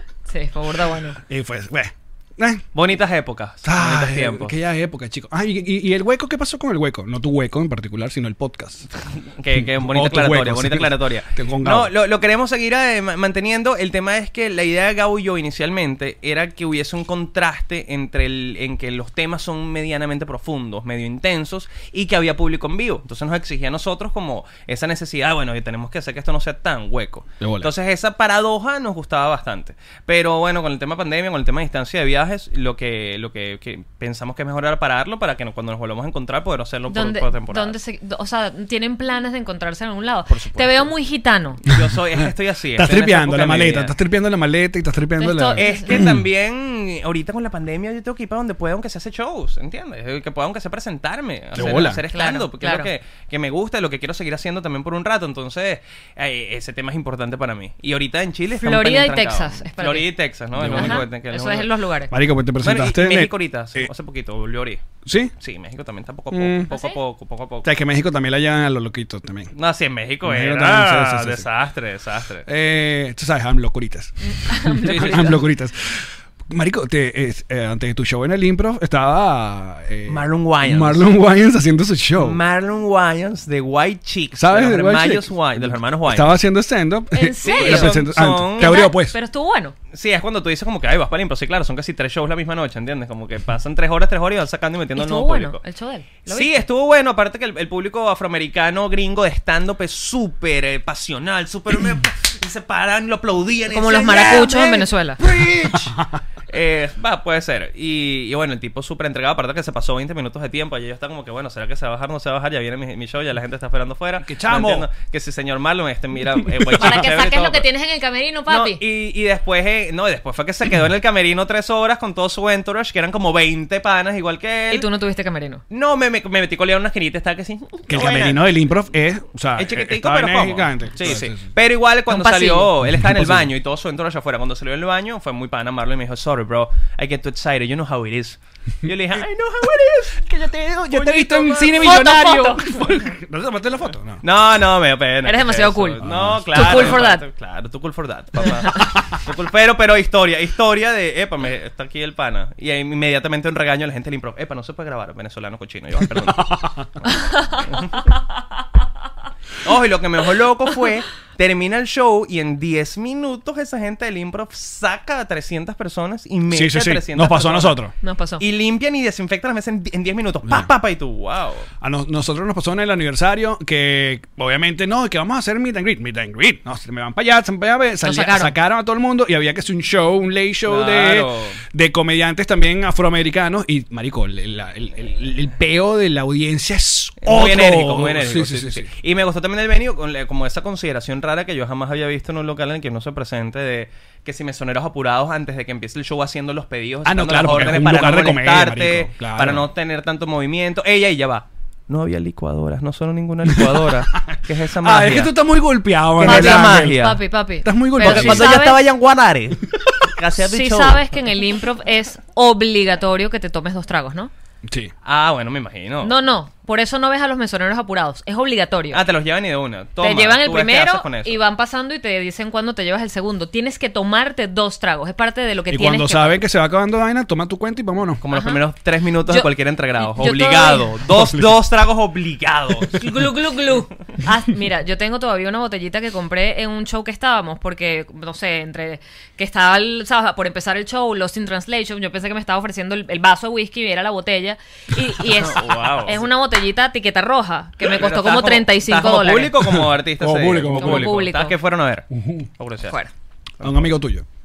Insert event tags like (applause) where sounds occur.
sí, fue burda bueno. Y pues, bueno. eh, Bonitas épocas. ah, bonitos tiempos. aquella época, chicos. Ah, y, y- y el hueco? ¿Qué pasó con el hueco? No tu hueco en particular, sino el podcast. Que, (laughs) que bonita Otro aclaratoria, hueco, bonita sí. aclaratoria. Te con Gabo. No, lo, lo queremos seguir eh, ma- manteniendo. El tema es que la idea de Gabo y yo inicialmente era que hubiese un contraste entre el, en que los temas son medianamente profundos, medio intensos, y que había público en vivo. Entonces nos exigía a nosotros como esa necesidad, "Ah, bueno, que tenemos que hacer que esto no sea tan hueco. De bola. Entonces esa paradoja nos gustaba bastante. Pero bueno, con el tema pandemia, con el tema de distancia de viajes, lo que, lo que, que pensamos que es mejor era pararlo para que no- cuando nos volvamos a encontrar poder hacerlo por, ¿Dónde, por temporada. dónde se- o sea, tienen planes de encontrarse en algún lado. Por supuesto. Te veo muy gitano. Yo soy, es que estoy así. Estás estoy en esa tripeando época la de mi maleta, vida. estás tripeando la maleta y estás tripeando la... Esto- (clears throat) Es que también, ahorita con la pandemia, yo tengo que ir para donde pueda, aunque se hace shows, ¿entiendes? Eh, Que pueda, aunque sea presentarme, hacer, bola. hacer Claro, stand-up, porque claro. es lo que, que me gusta, lo que quiero seguir haciendo también por un rato. Entonces, eh, ese tema es importante para mí. Y ahorita en Chile está un Florida pelín y trancado. Texas, es para Florida ti. y Texas, ¿no? Es lo Ajá, único que- que es lo Eso es único. en los lugares. Marico, pues te Bueno, y presentaste... en el- México ahorita, hace, Eh, hace poquito, volvió a abrir. ¿Sí? Sí, México también está poco a poco, Mm. poco, a ¿Ah, sí? poco, poco a O poco. sea, es que México también la llevan a lo loquito también. No, sí, en México México era también, sí, sí, sí, sí. desastre, desastre. (laughs) Eh, tú sabes, I'm (laughs) locuritas. Sí, sí, sí. (laughs) I'm locuritas. Marico, te, es- eh, antes de tu show en el improv estaba... eh, Marlon Wayans. Marlon Wayans haciendo su show. Marlon Wayans de White Chicks. Oh. ¿Sabes? de De los, White hermanos Chicks? Wayans, de los hermanos Wayans. Estaba haciendo stand-up. eh, ¿En serio? La presenta- Son- antes. son- Te abrió, pues. Pero estuvo bueno. Sí, es cuando tú dices como que, ay, vas para el impro. Sí, claro, son casi tres shows la misma noche, ¿entiendes? Como que pasan tres horas, tres horas y van sacando y metiendo al estuvo nuevo bueno público. el show de él. ¿Lo Sí, viste? estuvo bueno. Aparte que el, el público afroamericano, gringo de stand-up es súper eh, pasional, súper... me- (clears throat) y se paran, lo aplaudían. y Como decían, los maracuchos "Yeah, man, en Venezuela". (laughs) preach". Eh, va, puede ser. Y, y bueno, el tipo súper entregado. Aparte que se pasó 20 minutos de tiempo. Y yo estaba como que, bueno, ¿será que se va a bajar? No se va a bajar. Ya viene mi, mi show, ya la gente está esperando afuera. ¡Qué No chamo! entiendo. que si señor Marlon, este, mira... (laughs) eh, buen Para que chico, chévere y saques todo, lo que pero- tienes en el camerino, papi. no, y, y después, eh, no, y después fue que se quedó en el camerino tres horas con todo su entourage, que eran como 20 panas, igual que él. Y tú no tuviste camerino. No, me, me, me metí coleado en una esquinita, estaba que sí. Que el buena. camerino del improv es... O sea, Es chiquitico, esta pero vaina es cómodo. gigante. Sí, Claro, sí. Pero igual cuando Un pasillo. salió, él estaba en el pasillo. baño y todo su entorno allá afuera. Cuando salió del baño, fue muy pana Marlon y me dijo, sorry, bro. I get too excited. You know how it is. Yo le dije, I know how it is. (laughs) Que yo te digo, yo Coño, te he visto en más. cine Foto, millonario. (laughs) ¿No te tomaste la foto? No. No, no, me da pena. Eres demasiado Eso. cool. No, Too claro. cool for papá, that. Claro, tú cool for that, papá. Too cool, pero, pero historia, historia de, epa, me, está aquí el pana. Y ahí inmediatamente un regaño a la gente del improv. Epa, no se puede grabar, venezolano cochino. Yo, ah, perdón. (laughs) Ojo, y lo que me dejó loco fue, termina el show y en 10 minutos esa gente del improv saca a 300 personas y mete Sí, sí, a sí. 300 Nos pasó a personas. nosotros. Nos pasó. Y limpian y desinfectan las mesas en di- en 10 minutos. Pa, pa, pa, y tú, wow. A nos- nosotros nos pasó en el aniversario que obviamente no, que vamos a hacer meet and greet, meet and greet. No, se me van para allá, se me van para allá. Salía- sacaron. sacaron. a todo el mundo y había que hacer un show, un late show Claro. de, de comediantes también afroamericanos. Y marico, el, la- el- el- el peo de la audiencia es otro. Muy enérgico, muy enérgico. Sí, sí, sí. sí. Y me gustó también el venue, con la- como esa consideración rara que yo jamás había visto en un local en el que uno se presente de que si mesoneros apurados antes de que empiece el show haciendo los pedidos, Ah, no, haciendo claro, las porque es órdenes un para lugar no de comer, molestarte, marico, claro. para no tener tanto movimiento. Ella y ya va. No había licuadoras, no solo ninguna (laughs) licuadora. ¿Qué es esa magia? Ah, es que tú estás muy golpeado, Que Manuel es la Ángel. magia. Papi, papi. Estás muy Pero golpeado. sí Cuando sabes- ya (laughs) en Guanare. casi había Sí show. sabes que en el improv es obligatorio que te tomes dos tragos, ¿no? Sí. Ah, bueno, me imagino. No, no. Por eso no ves a los mesoneros apurados. Es obligatorio. Ah, te los llevan y de una. Toma, te llevan el tú ves qué haces primero con eso. y van pasando y te dicen cuándo te llevas el segundo. Tienes que tomarte dos tragos. Es parte de lo que Y tienes cuando que sabes que se va acabando la vaina, toma tu cuenta y vámonos. Como los primeros tres minutos de Yo- cualquier entregrado. yo Obligado. todavía- Dos, dos tragos obligados. Glu, glu, glu. Ah, mira, yo tengo todavía una botellita que compré en un show que estábamos, porque, no sé, entre que estaba, el- ¿sabes? por empezar el show, Lost in Translation, yo pensé que me estaba ofreciendo el, el vaso de whisky y era la botella. Y, y es, Wow. es una botellita etiqueta roja, (laughs) que me Pero costó estás como 35 estás como dólares. público o como artista? Como Sí, público, como público. ¿Estás que fueron a ver? Por curiosidad. Fuera. A un amigo tuyo.